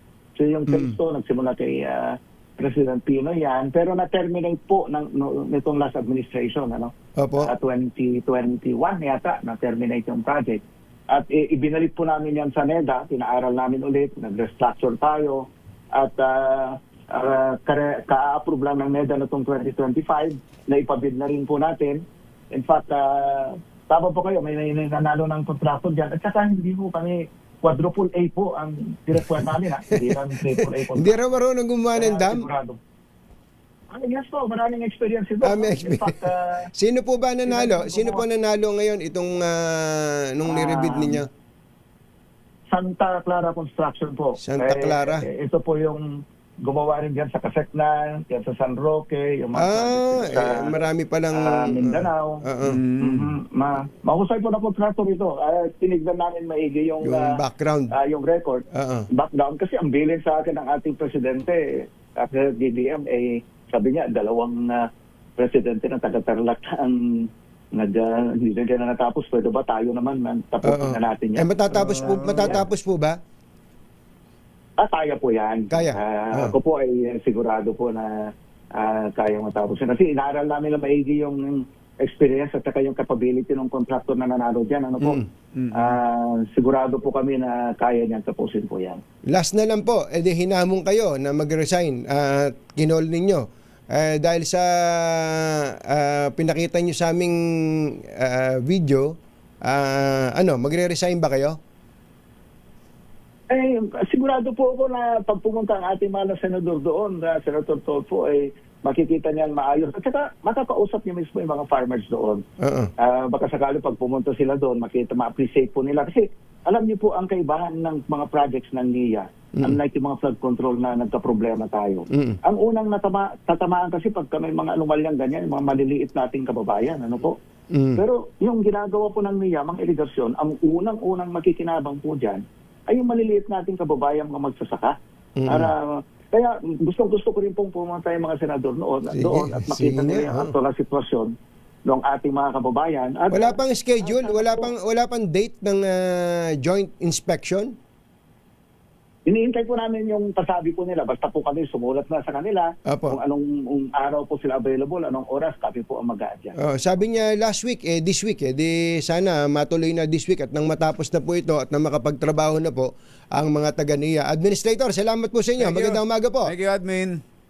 So yung phase 2, nagsimula kay ah, President Pino yan, pero na-terminate po ng, no, nitong last administration, ano? Opo. Uh, 2021 yata na-terminate yung project. At i- ibinalik po namin yan sa NEDA, pinaaral namin ulit, nag-restructure tayo, at uh, uh, ka-approve lang ng NEDA na itong 2025, na ipabid na rin po natin. In fact, uh, tama po kayo, may, nanalo ng kontrakto dyan. At saka hindi po kami quadruple A po ang direkware namin. Ha? Hindi lang triple A po. Hindi raw marunong gumawa ng dam? sigurado. Ah, yes po, maraming experience ito. Ah, may In fact, uh, Sino po ba nanalo? Sino po nanalo ngayon itong ah, nung nirebid Ah, ninyo? Santa Clara Construction po. Santa Clara. Eh, ito po yung gumawa rin dyan sa Kaseknan, yan sa San Roque, yung mga Ah, projects sa eh, marami palang ah, Mindanao. Oo. Mhm. Ma mahusay po na contractor ito. Ah, tinignan namin maigi yung, yung ah, background. ah, yung record. Oo. Background kasi ang bilin sa akin ng ating presidente, after DDM, eh, sabi niya, dalawang ah, presidente ng taga-Tarlac ang nag, hindi na na natapos. Pwede ba tayo naman, man, tapusin Oo. na natin Eh yan. matatapos po, matatapos po ba? Ah, kaya po yan. Kaya. Ah, Ah. Ako po ay eh, sigurado po na ah, kaya matapos. Kasi inaaral namin na maigi yung experience at saka yung capability ng contractor na nanalo dyan. Ano po? Mm, mm. Ah, sigurado po kami na kaya niyan tapusin po yan. Last na lang po, edi hinamon kayo na mag-resign at kinol ninyo. Eh, dahil sa ah, pinakita nyo sa aming ah, video, ah, ano, magre-resign ba kayo? Eh, sigurado po ako na pag pumunta ang ating mga senador doon, na Senator Tolfo, ay makikita niyan maayos. At saka makakausap niya mismo yung mga farmers doon. Oo. Ah, baka sakali pag pumunta sila doon, makita, ma-appreciate po nila. Kasi alam niyo po ang kaibahan ng mga projects ng NIA, unlike yung mga flood control na nagka-problema tayo. Mm. Ang unang natama, tatamaan kasi pag may mga lumalyang ganyan, yung mga maliliit nating kababayan, ano po? Mm. Pero yung ginagawa po ng NIA, mga irigasyon, ang unang-unang makikinabang po dyan, ay yung maliliit nating kababayan mga magsasaka. Mm. Para, kaya gusto gusto ko rin pong pumunta yung mga senador noon, Sige, doon at makita sige, nila yung oh. actual na sitwasyon ng ating mga kababayan. At, Wala pang schedule, wala pang wala pang date ng ah, joint inspection. Iniintay po namin yung pasabi po nila. Basta po kami sumulat na sa kanila Apo. kung anong um, araw po sila available, anong oras, kami po ang mag-a-adjust. Oh, sabi niya last week eh this week eh di sana matuloy na this week at nang matapos na po ito at nang makapagtrabaho na po ang mga taga niya. Administrator, salamat po sa inyo. Thank you. Magandang umaga po. Thank you, admin.